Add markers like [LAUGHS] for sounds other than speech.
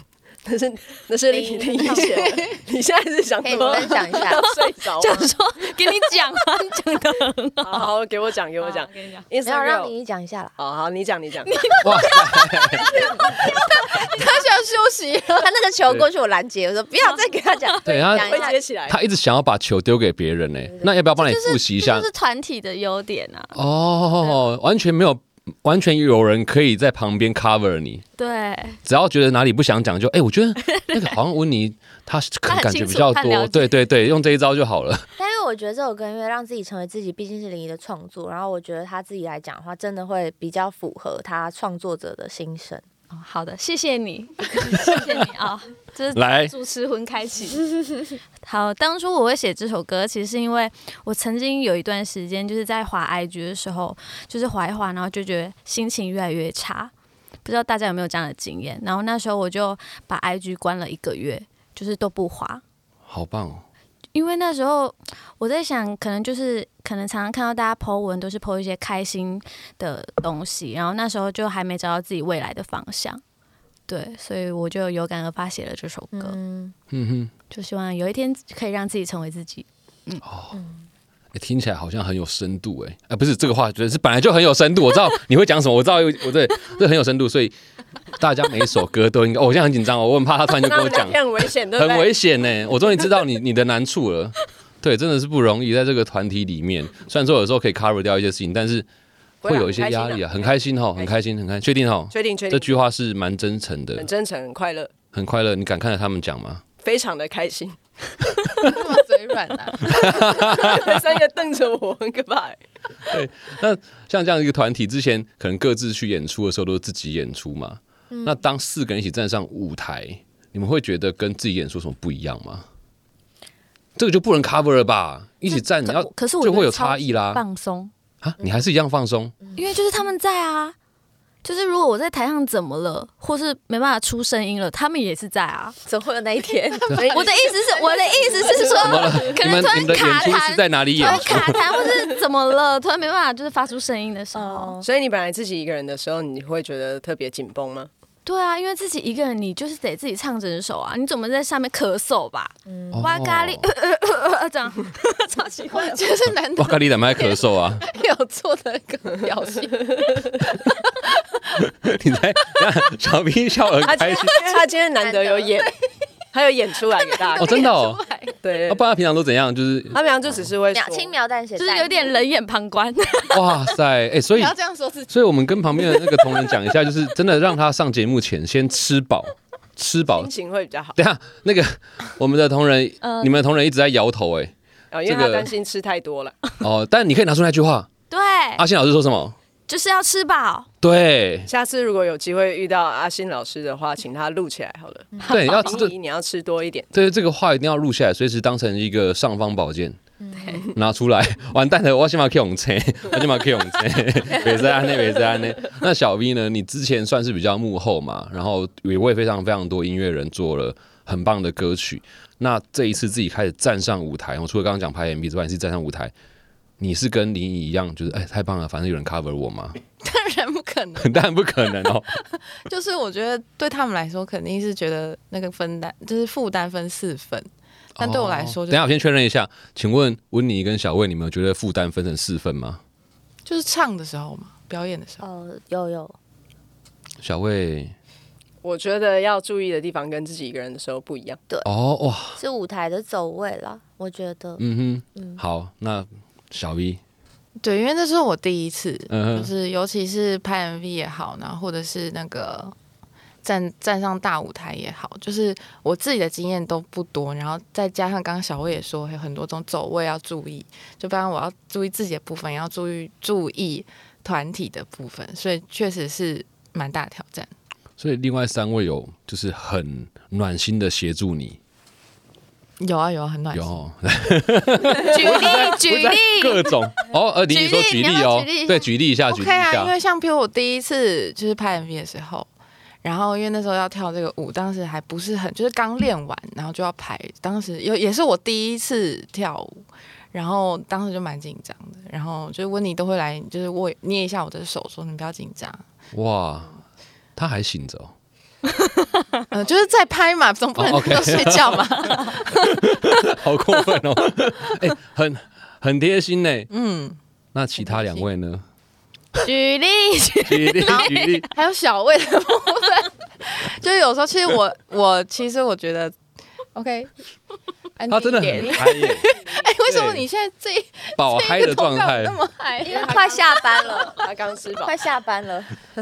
那是那是李林李 [LAUGHS] 怡写的，你现在是想可以说分享一下要 [LAUGHS] 睡着想吗？说给你讲 [LAUGHS] 啊，你讲的很好。好好，给我讲，给我讲。跟你讲，没有让 Instagram，，你讲一下啦好好，你 [LAUGHS] 讲，你讲。哇，他想休息，他那个球过去我拦截，我说不要再给他讲，对他讲一会下接起来。他一直想要把球丢给别人呢、欸那要不要帮你复习一下这就？是团体的优点啊。哦，完全没有，完全有人可以在旁边 cover 你，对，只要觉得哪里不想讲，就哎、我 [LAUGHS] 觉得那个好像温妮她可能很感觉清比楚较她了多，解对对对，用这一招就好 [LAUGHS] 了。但因为我觉得这首歌，因为让自己成为自己，毕竟是林怡的创作，然后我觉得他自己来讲的话，真的会比较符合他创作者的心声。哦，好的，谢谢你， [LAUGHS] 谢谢你啊、这是来，主持魂开启。 [LAUGHS] 好，当初我会写这首歌，其实是因为我曾经有一段时间就是在滑 IG 的时候，就是滑一滑，然后就觉得心情越来越差。不知道大家有没有这样的经验？然后那时候我就把 IG 关了一个月，就是都不滑，好棒哦！因为那时候我在想，可能就是可能常常看到大家 Po 文都是 Po 一些开心的东西，然后那时候就还没找到自己未来的方向，对，所以我就有感而发写了这首歌，嗯，嗯就希望有一天可以让自己成为自己。哼、欸听起来好像很有深度哎、啊，不是这个话，觉得是本来就很有深度。我知 [LAUGHS] 道你会讲什么，我知道有我对这很有深度，所以大家每一首歌都应该。哦我现在很紧张哦，我很怕他突然就跟那我我讲们，很危险，对不很欸对？危险呢、我终于知道你你的难处了。对，真的是不容易，在这个团体里面，虽然说有时候可以 cover 掉一些事情，但是不会啦有一些压力啊，很开心哈，很开心，很开，确定哈，确定确这定，句话是蛮真诚的很，真诚，很快乐，很快乐。你敢看着他们讲吗？非常的 [LAUGHS] 开心。干嘛嘴软啊？三个瞪着我，很可怕欸。像这样一个团体，之前可能各自去演出的时候都是自己演出嘛。那当四个人一起站上舞台，你们会觉得跟自己演出有什么不一样吗？这个就不能 cover 了吧？一起站你要可是我就觉会得有超差异啦。放松，啊，你还是一样放松，因为就是他们在啊，就是如果我在台上怎么了，或是没办法出声音了，他们也是在啊。总会有那一 [LAUGHS] 天。我的意思是，我的意思是说，可你们能突你们然的演卡出是在痰，哪里啊突演然出？卡痰，或是怎么了，突然没办法就是发出声音的时哦候，所以你本来自己一个人的时候，你会觉得特别紧绷吗？对啊，因为自己一个人，你就是得自己唱整首啊，你总不能在下面咳嗽吧？哦哇咖喱，呃这样 [LAUGHS] 超奇怪。就是难哇得咖喱怎么还咳嗽啊？ [LAUGHS] 有做的一个表现，你在让小兵笑得很 [LAUGHS] 他今开天 [LAUGHS] [LAUGHS] 心他今天难得有演，他有演出来给大家哦，看。真的哦。对啊，，不然他平常都怎样？就是 [LAUGHS] 他们俩就只是会说秒轻描淡写，就是有点冷眼旁观， [LAUGHS] 哇塞，哎、所不以要这样说自己。所以我们跟旁边的那个同仁讲一下，就是真的让他上节目前先吃饱， [LAUGHS] 吃饱心。情会比较好，等一下那个我们的同仁，呃你们的同仁一直在摇头、哎，哦，因为这个他担心吃太多了。哦，但你可以拿出那句话，对，阿信老师说什么？就是要吃饱。对下次如果有机会遇到阿信老师的话，请他录起来好了。嗯对，要嗯这明仪，你要吃多一点。对这个话一定要录下来，随时当成一个尚方宝剑。拿出来， [LAUGHS] 完蛋了！我先把 K 用车，我先把 K 用车， [LAUGHS] 别在安内，别在安内。那小 V 呢？你之前算是比较幕后嘛，然后也为非常非常多音乐人做了很棒的歌曲。那这一次自己开始站上舞台，我除了刚刚讲拍 MV 之外，你是站上舞台，你是跟林怡一样，就是哎太棒了，反正有人 cover 我嘛， [LAUGHS] 当然不可能，当然不可能哦。就是我觉得对他们来说，肯定是觉得那个分担就是负担分四分， [LAUGHS] 但对我来说哦就等一下我先确认一下，请问温妮跟小魏，你们有觉得负担分成四份吗？就是唱的时候嘛，表演的时候，哦，有有，小魏，我觉得要注意的地方跟自己一个人的时候不一样。哦哇，是舞台的走位啦，我觉得。嗯哼，好，那小 V，对，因为那是我第一次，嗯就哼，是尤其是拍 MV 也好，然后或者是那个站站上大舞台也好，就是我自己的经验都不多，然后再加上刚刚小魏也说，还有很多种走位要注意，就包括我要注意自己的部分，也要注意注意团体的部分，所以确实是蛮大的挑战。所以另外三位有就是很暖心的协助你，有啊有啊，很暖有心。哦举例，举例，各种哦，呃，你举例说举你要例不要哦举例对，举例一一，下下，举例一 OK 啊，因下，为像譬如我第一次就是拍 MV 的时候，然后因为那时候要跳这个舞，当时还不是很，就是刚练完，然后就要排，当时也也是我第一次跳舞，然后当时就蛮紧张的，然后就是温妮都会来，就是握捏一下我的手，说你不要紧 [LAUGHS] 张，哇，他还醒着哦，呃，就是在拍嘛，总不能哦，OK 都睡觉嘛，好过分哦， [LAUGHS] 哎，很很贴心呢。嗯，那其他两位呢？举 [LAUGHS] 例，举举例，举例，还有小魏的部分， [LAUGHS] 就是有时候其 [LAUGHS] 实我我其实我觉得 OK，安静他一真的点很嗨耶，哎，为什么你现在这一饱嗨的状态那。么嗨？因为快下班了，他刚吃 [LAUGHS] 饱，快下 [LAUGHS] 班了，